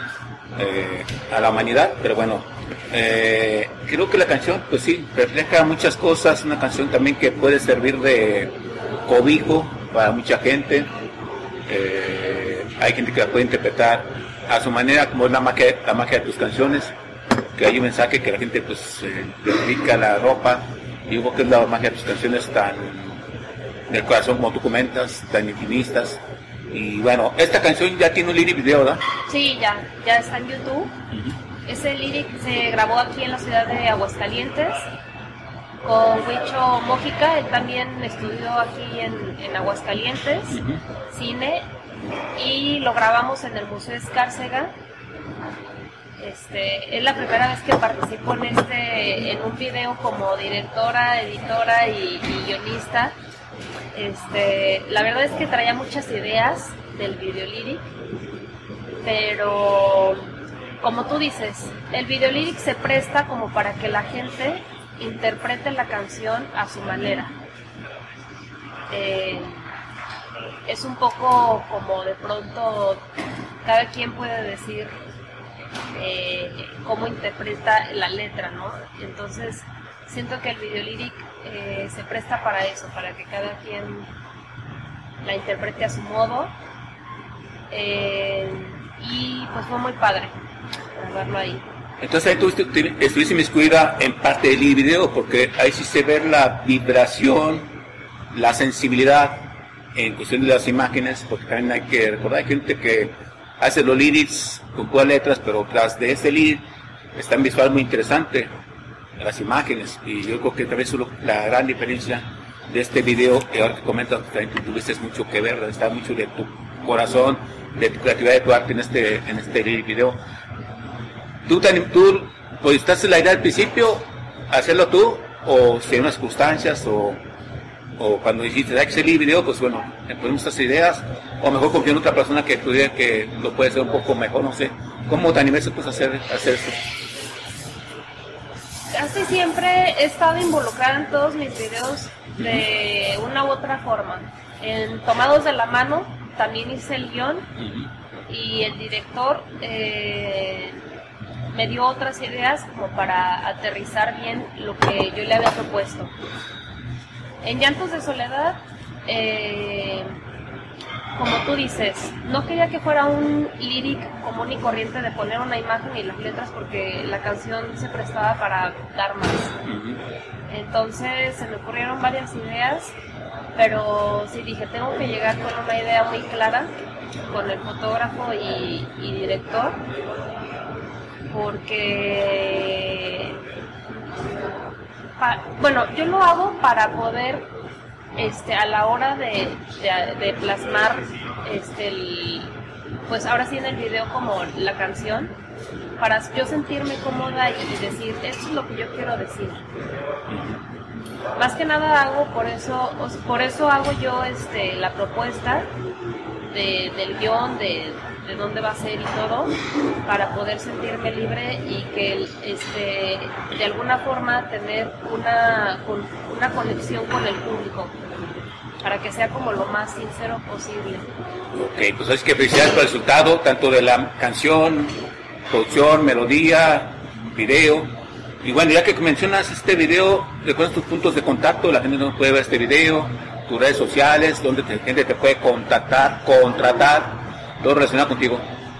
eh, a la humanidad, pero bueno, eh, creo que la canción, pues sí, refleja muchas cosas, una canción también que puede servir de cobijo para mucha gente. Eh, hay gente que la puede interpretar a su manera, como es la magia, la magia de tus canciones. que hay un mensaje que la gente pues dedica la ropa y creo que es la magia de tus canciones tan del corazón como tú comentas, tan intimistas. Y bueno, esta canción ya tiene un lyric video, ¿verdad? Sí, ya, ya está en YouTube. Ese lyric se grabó aquí en la ciudad de Aguascalientes con Huicho Mójica, él también estudió aquí en, en Aguascalientes, cine, y lo grabamos en el Museo Escárcega. Este, es la primera vez que participo en este, en un video como directora, editora y, guionista. Este, la verdad es que traía muchas ideas del video lyric, pero como tú dices, el video lyric se presta como para que la gente interprete la canción a su manera. Eh, es un poco como de pronto cada quien puede decir eh, cómo interpreta la letra, ¿no? Entonces siento que el video lyric eh, se presta para eso, para que cada quien la interprete a su modo. y pues fue muy padre verlo ahí. Entonces ahí tú estuviste inmiscuida en parte del video, porque ahí sí se ve la vibración, la sensibilidad en cuestión de las imágenes, porque también hay que recordar, hay gente que hace los lyrics con puras letras, pero tras de ese lyric está un visual muy interesante, las imágenes, y yo creo que también es la gran diferencia de este video, que ahora que comentas, también tuviste mucho que ver, está mucho de tu corazón, de tu creatividad, de tu arte en este, en este video. ¿Tú, tú pues, estás en la idea al principio, hacerlo tú, o si hay unas circunstancias, o, o cuando dijiste, hay que hacer el video, pues bueno, ponemos estas ideas, o mejor confío en otra persona que tú que lo puede hacer un poco mejor, no sé. ¿Cómo te animaste pues, a hacer, hacer esto? Casi siempre he estado involucrada en todos mis videos de una u otra forma. En Tomados de la Mano también hice el guion y el director eh, me dio otras ideas como para aterrizar bien lo que yo le había propuesto. En Llantos de Soledad, eh, como tú dices, no quería que fuera un lyric común y corriente de poner una imagen y las letras porque la canción se prestaba para dar más. Entonces se me ocurrieron varias ideas, pero sí dije, tengo que llegar con una idea muy clara con el fotógrafo y, y director porque bueno yo lo hago para poder este a la hora de, de, plasmar este el, pues ahora sí en el video como la canción para yo sentirme cómoda y decir esto es lo que yo quiero decir más que nada hago por eso por eso hago yo este la propuesta de, del guion de de dónde va a ser y todo, para poder sentirme libre y que este, de alguna forma tener una, una conexión con el público, para que sea como lo más sincero posible. Ok, pues es que felicidades el resultado, tanto de la canción, producción, melodía, video. Y bueno, ya que mencionas este video, recuerdas tus puntos de contacto, la gente no puede ver este video, tus redes sociales, donde la gente te puede contactar, contratar todo relacionado contigo.